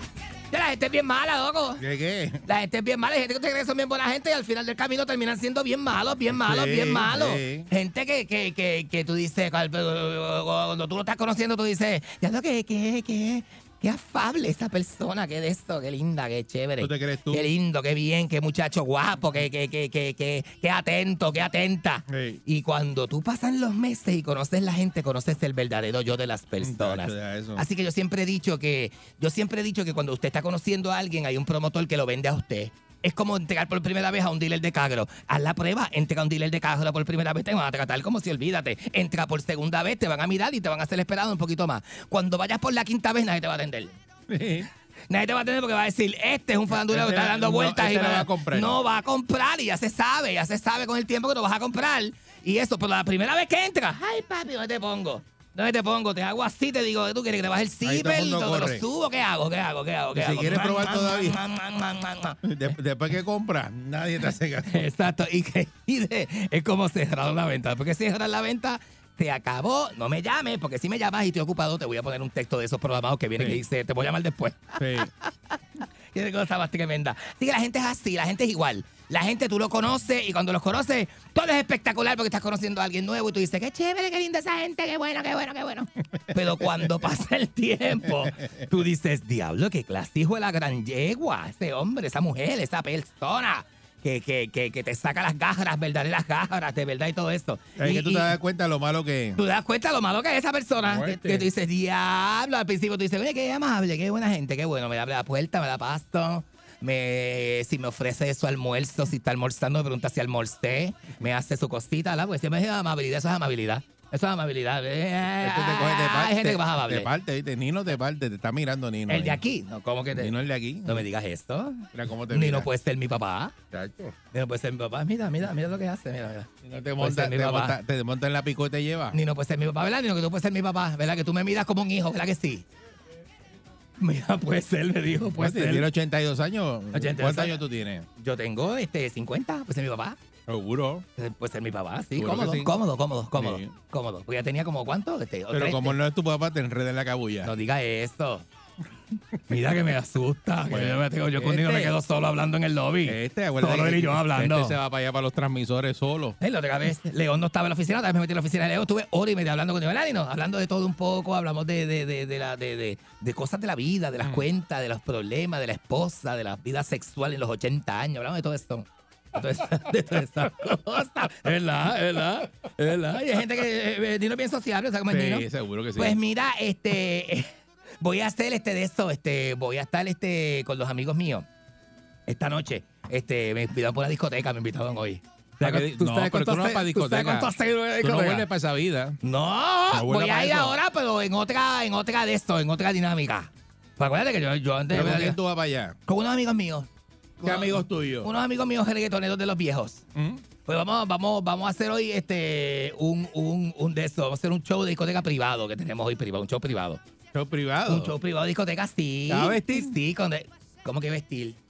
Ya la gente es bien mala, loco. ¿Qué qué? La gente es bien mala, hay gente que te cree que son bien buena gente y al final del camino terminan siendo bien malos, bien malos, Sí, bien malos. sí. Gente que, que, que, que tú dices, cual- cuando tú lo estás conociendo, tú dices, ya lo que, que, que, qué afable esa persona, qué de esto, qué linda, qué chévere. ¿Tú te crees tú? Qué lindo, qué bien, qué muchacho guapo, qué, qué, qué, qué, qué, qué atento, qué atenta. Sí. Y cuando tú pasan los meses y conoces la gente, conoces el verdadero yo de las personas. Muchacho, ya eso. Así que yo siempre he dicho que yo siempre he dicho que cuando usted está conociendo a alguien hay un promotor que lo vende a usted. Es como entregar por primera vez a un dealer de cagro. Haz la prueba, entrega a un dealer de cagro por primera vez, te van a tratar como si olvídate. Entra por segunda vez, te van a mirar y te van a hacer esperado un poquito más. Cuando vayas por la quinta vez, nadie te va a atender. Nadie te va a atender porque va a decir, este es un farandulero que Este está no- dando vueltas este y no me- va a comprar". No va a comprar y ya se sabe, ya se sabe con el tiempo que no vas a comprar. Y eso, pero la primera vez que entras, ay papi, ¿dónde te pongo? ¿Dónde te pongo? Te hago así, te digo, ¿tú quieres que te baje el Ahí todo el zipper? mundo ¿Te lo corre. subo? ¿Qué hago? ¿Qué hago? ¿Qué hago? ¿Qué Y si hago? quieres Man, probar man, todavía. man, man, man, man, man. De- después que compras, nadie te hace caso. Exacto, y que y de- es como cerrar la venta. Porque si cerrar la venta, te acabó, no me llames, porque si me llamas y estoy ocupado, te voy a poner un texto de esos programados que viene Sí. que dice, te voy a llamar después. Sí. Y es cosa más tremenda. Así que la gente es así, la gente es igual. La gente tú lo conoces y cuando los conoces, todo es espectacular porque estás conociendo a alguien nuevo y tú dices, qué chévere, qué linda esa gente, qué bueno, qué bueno, qué bueno. Pero cuando pasa el tiempo, tú dices, diablo, qué clasijo de la gran yegua, ese hombre, esa mujer, esa persona. Que, que, que, que te saca las garras, verdaderas garras, de verdad y todo esto. Es Y- que tú y- te das cuenta lo malo que es. Tú te das cuenta lo malo que es esa persona. Que, Muerte. que tú dices, diablo, al principio tú dices, oye, qué amable, qué buena gente, qué bueno. Me abre la puerta, me da pasto. Me, si me ofrece su almuerzo, si está almorzando, me pregunta si almorcé. Me hace su cosita, ¿la? Porque siempre es amabilidad, eso es amabilidad. Eso es amabilidad. eh, ah, Este te coge de Hay parte. gente que más de amable. parte, ¿viste? Nino te parte, te está mirando Nino. El de ahí. aquí, no, ¿cómo que te- Nino el de aquí. No me digas esto. Mira cómo te Ni mira. no puede ser mi papá. Chacho. Ni no puede ser mi papá. Mira, mira, mira lo que hace. Mira, mira. Nino te Pues monta, es mi te, papá. monta, te monta en la pico y te lleva. Ni no puede ser mi papá, ¿verdad? Ni no que tú puedes ser mi papá, ¿verdad? Que tú me miras como un hijo, ¿verdad que sí? Mira, puede ser, me dijo, puede Pues tiene ser. 82 años. 82 ¿Cuántos años. años tú tienes? Yo tengo este 50, pues ser mi papá. Eh, Seguro. Puede ser mi papá, sí, Seguro que cómodo, sí. cómodo, cómodo, cómodo, Sí. cómodo. Porque ya tenía como cuánto, este, o Pero tres, como este. no es tu papá, te enreda en la cabulla. no diga esto. Mira que me asusta. que Bueno, yo me tengo- yo conmigo me este- quedo solo hablando en el lobby. Este, acuérdate. Solo que él y yo este- hablando. Este se va para allá para los transmisores solo. Eh, La otra vez, León no estaba en la oficina, otra vez me metí en la oficina de León, estuve hora y media hablando con Iván no hablando de todo un poco, hablamos de, de, de, de la, de, de- de cosas de la vida, de las Mm. cuentas, de los problemas, de la esposa, de la vida sexual en los 80 años, hablamos de todo esto. De todas esas- de todas esas cosas. Es verdad, es verdad, es verdad. Y hay gente que eh, eh, Dino es bien sociable, ¿sabes cómo es Dino? Sí, seguro que sí. Pues mira, este eh, voy a hacer este de esto, este, voy a estar este con los amigos míos esta noche. Este, me invitaron por la discoteca, me invitaron hoy. ¿Para qué di- ¿Tú no, sabes pero cuánto tú no vas hace- para tú sabes discoteca. cuánto hace ir a una Tú no discoteca? vuelves para esa vida. No, No vuelve Ah, voy para a ir eso. ahora, pero en otra, en otra de esto, en otra dinámica. Pues acuérdate que yo, yo antes Pero de- ¿con quién tú vas para allá? con unos amigos míos. ¿Qué Con- amigos tuyos? Unos amigos míos reggaetoneros de los viejos. ¿Mm? Pues vamos, vamos, vamos a hacer hoy este un, un, un de estos. Vamos a hacer un show de discoteca privado que tenemos hoy privado, un show privado. Show privado. Un show privado de discoteca, sí. ¿Te vas a vestir? Sí, con de- ¿cómo que vestir?